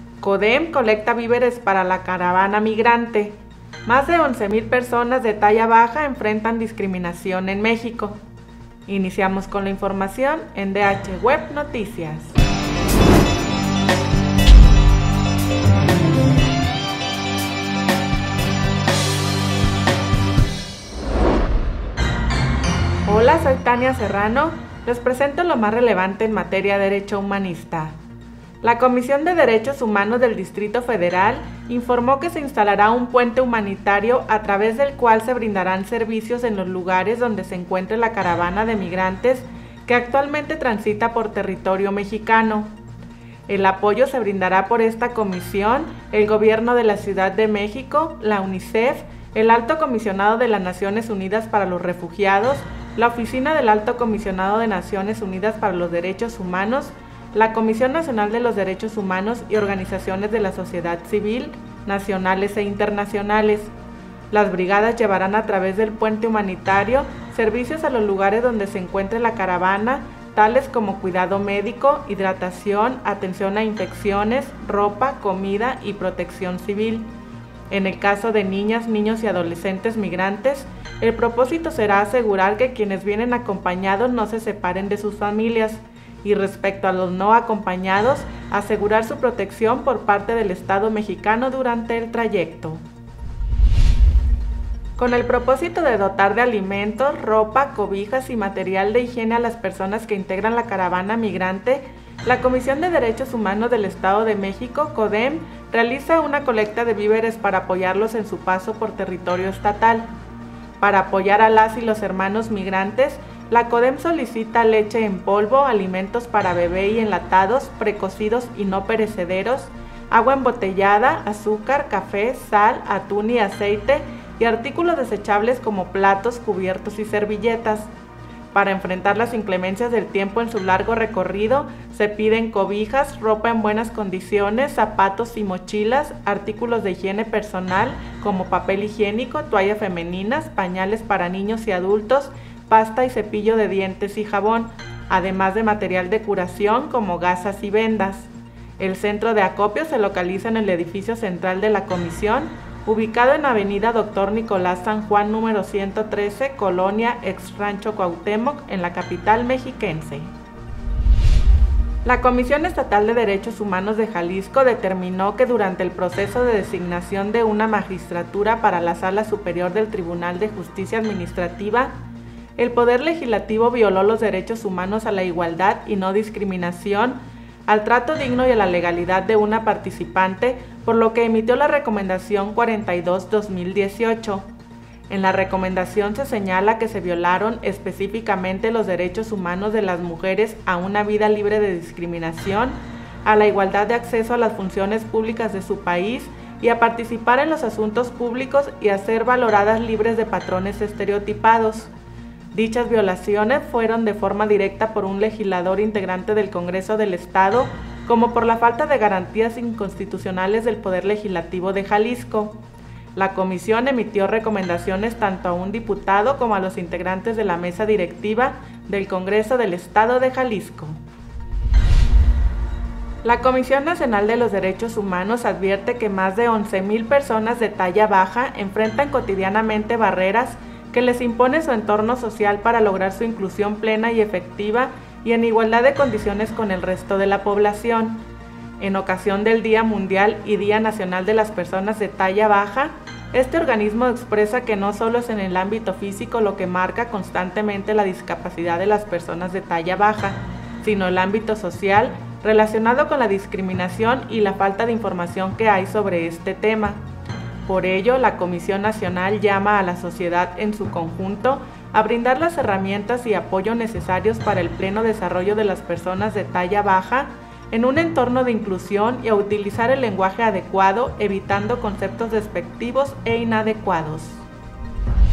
CODEM colecta víveres para la caravana migrante. Más de 11.000 personas de talla baja enfrentan discriminación en México. Iniciamos con la información en DH Web Noticias. Hola, soy Tania Serrano. Les presento lo más relevante en materia de derecho humanista. La Comisión de Derechos Humanos del Distrito Federal informó que se instalará un puente humanitario a través del cual se brindarán servicios en los lugares donde se encuentre la caravana de migrantes que actualmente transita por territorio mexicano. El apoyo se brindará por esta comisión el Gobierno de la Ciudad de México, la UNICEF, el Alto Comisionado de las Naciones Unidas para los Refugiados, la Oficina del Alto Comisionado de Naciones Unidas para los Derechos Humanos, la Comisión Nacional de los Derechos Humanos y organizaciones de la sociedad civil, nacionales e internacionales. Las brigadas llevarán a través del puente humanitario servicios a los lugares donde se encuentre la caravana, tales como cuidado médico, hidratación, atención a infecciones, ropa, comida y protección civil. En el caso de niñas, niños y adolescentes migrantes, el propósito será asegurar que quienes vienen acompañados no se separen de sus familias y respecto a los no acompañados, asegurar su protección por parte del Estado mexicano durante el trayecto. Con el propósito de dotar de alimentos, ropa, cobijas y material de higiene a las personas que integran la caravana migrante, la Comisión de Derechos Humanos del Estado de México, CODEM, realiza una colecta de víveres para apoyarlos en su paso por territorio estatal. Para apoyar a las y los hermanos migrantes, la CODEM solicita leche en polvo, alimentos para bebé y enlatados, precocidos y no perecederos, agua embotellada, azúcar, café, sal, atún y aceite y artículos desechables como platos, cubiertos y servilletas. Para enfrentar las inclemencias del tiempo en su largo recorrido, se piden cobijas, ropa en buenas condiciones, zapatos y mochilas, artículos de higiene personal como papel higiénico, toallas femeninas, pañales para niños y adultos, pasta y cepillo de dientes y jabón, además de material de curación como gasas y vendas. El centro de acopio se localiza en el edificio central de la comisión, ubicado en Avenida Doctor Nicolás San Juan número 113, Colonia Ex Rancho Cuauhtémoc, en la capital mexiquense. La Comisión Estatal de Derechos Humanos de Jalisco determinó que durante el proceso de designación de una magistratura para la Sala Superior del Tribunal de Justicia Administrativa, el Poder Legislativo violó los derechos humanos a la igualdad y no discriminación, al trato digno y a la legalidad de una participante, por lo que emitió la Recomendación 42-2018. En la recomendación se señala que se violaron específicamente los derechos humanos de las mujeres a una vida libre de discriminación, a la igualdad de acceso a las funciones públicas de su país y a participar en los asuntos públicos y a ser valoradas libres de patrones estereotipados. Dichas violaciones fueron de forma directa por un legislador integrante del Congreso del Estado, como por la falta de garantías inconstitucionales del Poder Legislativo de Jalisco. La comisión emitió recomendaciones tanto a un diputado como a los integrantes de la mesa directiva del Congreso del Estado de Jalisco. La Comisión Nacional de los Derechos Humanos advierte que más de 11.000 personas de talla baja enfrentan cotidianamente barreras que les impone su entorno social para lograr su inclusión plena y efectiva y en igualdad de condiciones con el resto de la población. En ocasión del Día Mundial y Día Nacional de las Personas de Talla Baja, este organismo expresa que no solo es en el ámbito físico lo que marca constantemente la discapacidad de las personas de talla baja, sino el ámbito social relacionado con la discriminación y la falta de información que hay sobre este tema. Por ello, la Comisión Nacional llama a la sociedad en su conjunto a brindar las herramientas y apoyo necesarios para el pleno desarrollo de las personas de talla baja en un entorno de inclusión y a utilizar el lenguaje adecuado, evitando conceptos despectivos e inadecuados.